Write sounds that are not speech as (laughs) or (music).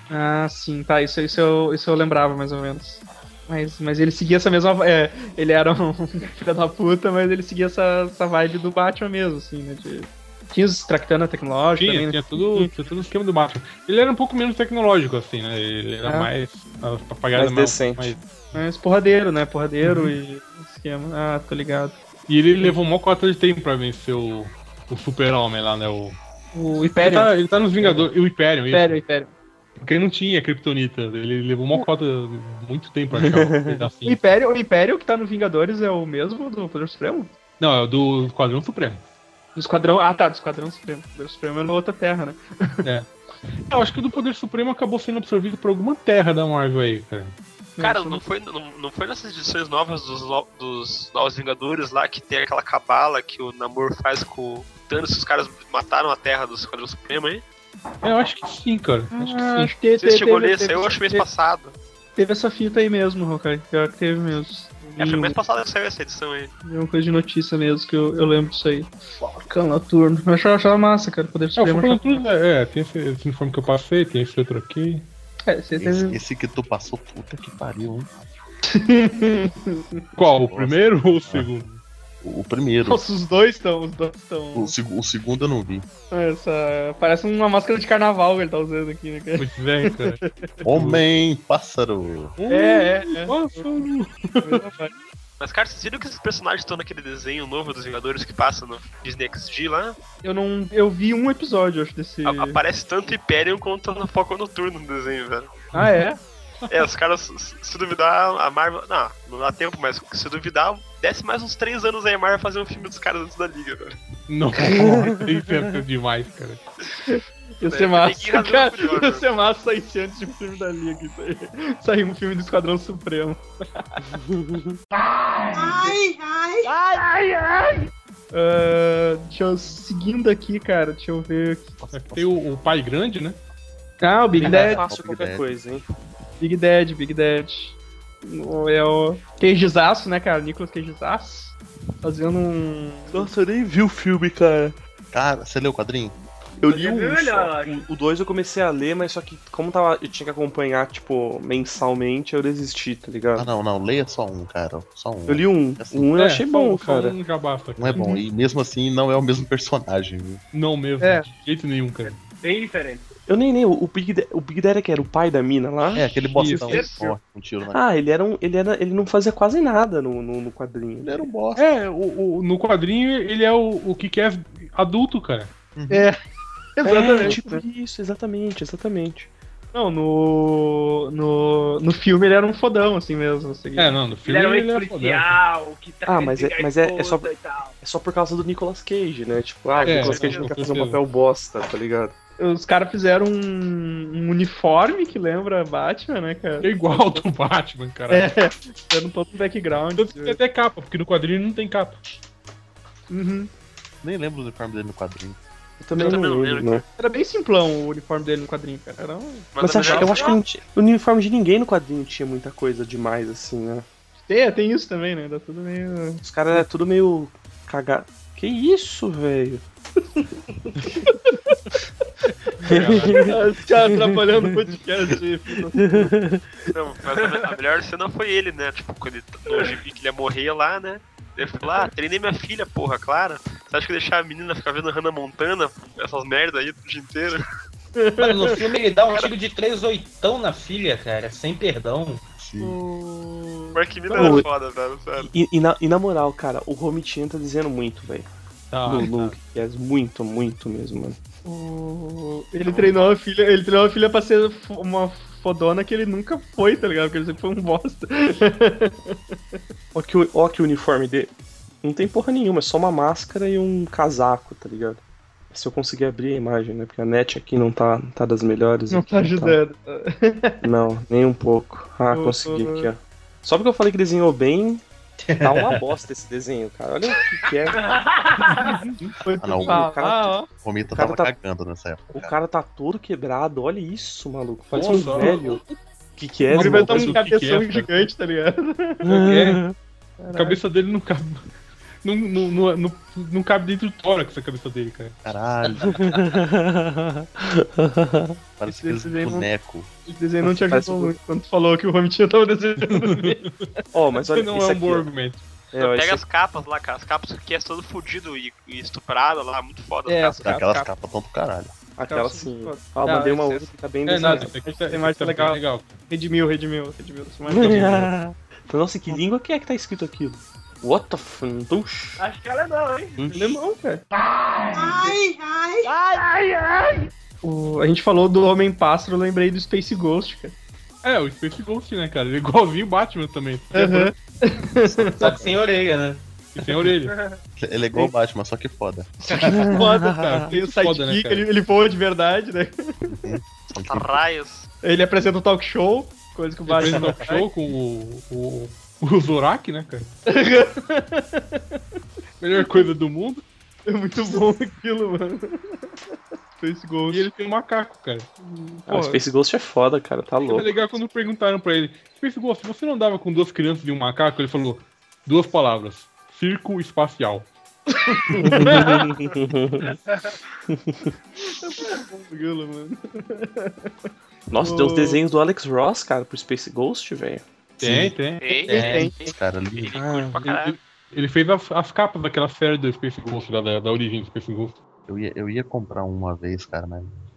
Ah, sim, tá, isso, isso, eu, isso eu lembrava mais ou menos. Mas, mas ele seguia essa mesma. É, ele era um (laughs) filho da puta, mas ele seguia essa, essa vibe do Batman mesmo, assim, né? de- tinha os Tractana tecnológico também, Tinha, né? tinha tudo, tinha todo o esquema do Batman. Ele era um pouco menos tecnológico, assim, né? Ele era Ah. mais. A papagaiada Mais decente. Mas porradeiro, né? Porradeiro Uhum. e esquema. Ah, tô ligado. E ele levou mó cota de tempo pra vencer o, o Super-Homem lá, né? O, O ele, Hyperion. tá, ele tá nos Vingadores. O Império, isso. Hyperion, Hyperion. Porque não tinha Kryptonita. Ele levou mó cota muito tempo é pra achar o O pedacinho. Hyperion, o Hyperion que tá no Vingadores é o mesmo do Poder Supremo? Não, é o do Esquadrão Supremo. Do Esquadrão. Ah, tá, do Esquadrão Supremo. O Poder Supremo é na outra terra, né? Eu acho que o do Poder Supremo acabou sendo absorvido por alguma terra da Marvel aí, cara. Cara, não foi, não, não foi nessas edições novas dos, no- dos Novos Vingadores lá que tem aquela cabala que o Namor faz com o Thanos que os caras mataram a terra do Esquadrão Supremo, hein? É, eu acho que sim, cara. Acho que sim. te- Vocês Ah, te- chegou teve- nesse, teve- eu acho mês te- passado. Teve essa fita aí mesmo, Rokai. Pior que teve mesmo. É, foi mês passado que saiu essa edição aí. É uma coisa de notícia mesmo que eu, eu lembro disso aí. Falcão noturno. Eu achava, achava massa, cara. Poder É, o Supremo. Falcão achava- Noturno, é, é, tem esse, esse uniforme que eu passei, tem esse outro aqui. É, você Esse, teve. esse que tu passou, puta que pariu, hein? Qual? O primeiro ou o segundo? O, o primeiro. Nossa, os dois estão. Os dois estão. O, seg- o segundo eu não vi. Essa... Parece uma máscara de carnaval que ele tá usando aqui, né, Ah. cara? Pois é, cara. é. Homem, pássaro. É, é, é. Nossa, Mas, cara, vocês viram que esses personagens estão naquele desenho novo dos Vingadores que passa no Disney XD lá? Eu não. Eu vi um episódio, acho, desse. A- Aparece tanto Hyperion quanto no Foco Noturno no desenho, velho. Ah, é? É, os caras, se- se duvidar, a Marvel. Não, não dá tempo, mas se duvidar, desce mais uns três anos aí a Marvel fazer um filme dos caras antes da Liga, velho. (laughs) Não, isso é demais, cara. Ia ser É, massa, tem que ir cara. razão curiosa. Ia ser massa sair antes de um filme da Liga. isso aí. (laughs) Sair um filme do Esquadrão Supremo. ai, ai, ai, ai. Ah, deixa eu seguindo aqui, cara. Deixa eu ver. Tem o, o pai grande, né? Ah, o Big Ainda é Dead. fácil Dead. qualquer coisa, hein? Big Dead, Big Dead. O- É o Queijizaço, né, cara? Nicolas Queijizaço. Fazendo um. Nossa, eu nem vi o filme, cara. Cara, você leu o quadrinho? Eu Eu li já um vi só. É melhor. O- O 2 eu comecei a ler, mas só que como tava, eu tinha que acompanhar, tipo, mensalmente, eu desisti, tá Ah, ligado? não, não. Leia só um, cara. Só um. Eu li um. Assim, Um eu É, achei só bom, um- só cara. Um já basta. Não é bom. E mesmo assim, não é o mesmo personagem, viu? Não mesmo, É. de jeito nenhum, cara. Bem diferente. Eu nem nem o o Big Daddy, o Big Daddy que era o pai da mina lá. É, aquele bostão que Isso. morre com um tiro na cara. Ah, ele era um, ele era, ele não fazia quase nada no, no, no quadrinho. Ele era um bosta. É, o, o- no quadrinho ele é o, o que quer adulto, cara. Exatamente. né? tipo isso, exatamente, exatamente. Não, no. No, no filme ele era um fodão, assim mesmo. Assim. É, não, no Ele filme era um ele é fodão. ex-policial que tá Ah, mas é- querendo mas é- pegar é só- esposa e tal. É só por causa do Nicolas Cage, né? Tipo, ah, o É, Nicolas Cage com não quer fazer um certeza. papel bosta, tá ligado? Os caras fizeram um, um uniforme que lembra Batman, né, cara? É igual ao do Batman, cara. É, fizeram todo o background. Tanto que tem até capa, porque no quadrinho não tem capa. Uhum. Nem lembro do uniforme dele no quadrinho. Eu também Eu não também não lembro, lembro, né? Era bem simplão o uniforme dele no quadrinho, cara. Era um... Mas a acha- melhor- eu acho que não tinha- o uniforme de ninguém no quadrinho tinha muita coisa demais, assim, né? tem, tem isso também, né? Dá tudo meio. Os caras eram tudo meio cagado. Que isso, (laughs) velho? Os caras atrapalhando o podcast. tipo, tá (laughs) Não, mas a, me- a melhor cena foi ele, né? Tipo, quando ele, no gibi que ele ia morrer lá, né? Ele falou, ah, treinei minha filha, porra, Clara. Você acha que eu deixar a menina ficar vendo Hannah Montana, essas merda aí o (laughs) dia inteiro? Mano, no filme ele dá um tiro de 3 oitão na filha, cara, sem perdão. Sim. Mas que mina Não, era foda, velho, sério. E, e na, e na moral, cara, o Romitinha tá dizendo muito, velho. Tá. Ah. do Luke. É muito, muito mesmo, mano. O- Ele treinou a filha, ele treinou a filha pra ser fo- uma fodona que ele nunca foi, tá ligado? Porque ele sempre foi um bosta. Ó que, o- ó que o uniforme dele. Não tem porra nenhuma, é só uma máscara e um casaco, tá ligado? Se eu conseguir abrir a imagem, né? Porque a net aqui não tá, não tá das melhores. Não aqui, tá ajudando. Não, nem um pouco. Ah, Eu- consegui eu- aqui, ó. Só porque eu falei que desenhou bem, tá uma bosta esse desenho, cara. Olha o que, que é. Foi Ah, não, o falar, cara- ó. O Romita cara tava tá- cagando nessa época. O cara. cara tá todo quebrado, olha isso, maluco. Parece Nossa, um olha. velho. Que que é, Nossa, Ele irmão? vai mas dar o que um que é, cabeção cara? gigante, tá ligado? A cabeça dele não cabe. Não, não, não, não, não cabe dentro do tórax a cabeça dele, cara. Caralho. Parece Esse- esse aquele daí não- boneco. (laughs) Esse desenho não te Parece ajudou um- muito quando tu falou que o Romitinho tava desenhando. Ó, mas olha não isso é um aqui. bom ó. argumento. É, ó, Pega esse as capas lá, cara. As capas que é todo fudido e, e estuprado lá, muito foda. É, as capas. as capas. Aquelas capas tão do caralho. Aquela Calça assim. de- Ah, Não, mandei é uma que- outra que tá bem É nada, desenhada. isso aqui tá, Tem mais isso aqui legal. tá bem legal. Redimiu, redimiu, redimiu. é essa semana. (laughs) Nossa, que língua que é que tá escrito aquilo? What the fuck? Acho que ela não, hein? Alemão, é cara. O- A gente falou do Homem-Pássaro, eu lembrei do Space Ghost, cara. É, o Space Ghost, né, cara? Ele é igualzinho o Batman também. Aham. Só que sem orelha, né? E sem orelha. Ele é igual o Batman, só que foda. Foda, cara. Tem o Foda, sidekick, né, cara? ele, ele voa de verdade, né? Raios. Ele apresenta o talk show, coisa que o Fez Batman um não talk show com o. o, o Zorak, né, cara? Melhor coisa do mundo. É muito bom aquilo, mano. Space Ghost. E ele tem um macaco, cara. Ah, o Space Ghost é foda, cara, tá Foi louco. legal quando perguntaram pra ele: Space Ghost, você não andava com duas crianças e um macaco? Ele falou duas palavras: circo espacial. aquilo, mano. Nossa, tem os desenhos do Alex Ross, cara, pro Space Ghost, velho. Tem, tem. Tem, É, Os caras ali. Ele curte pra caralho. Ele fez as, as capas daquela série do Space Ghost, da, da, da origem do Space Ghost. Eu ia, eu ia comprar um uma vez, cara, mas.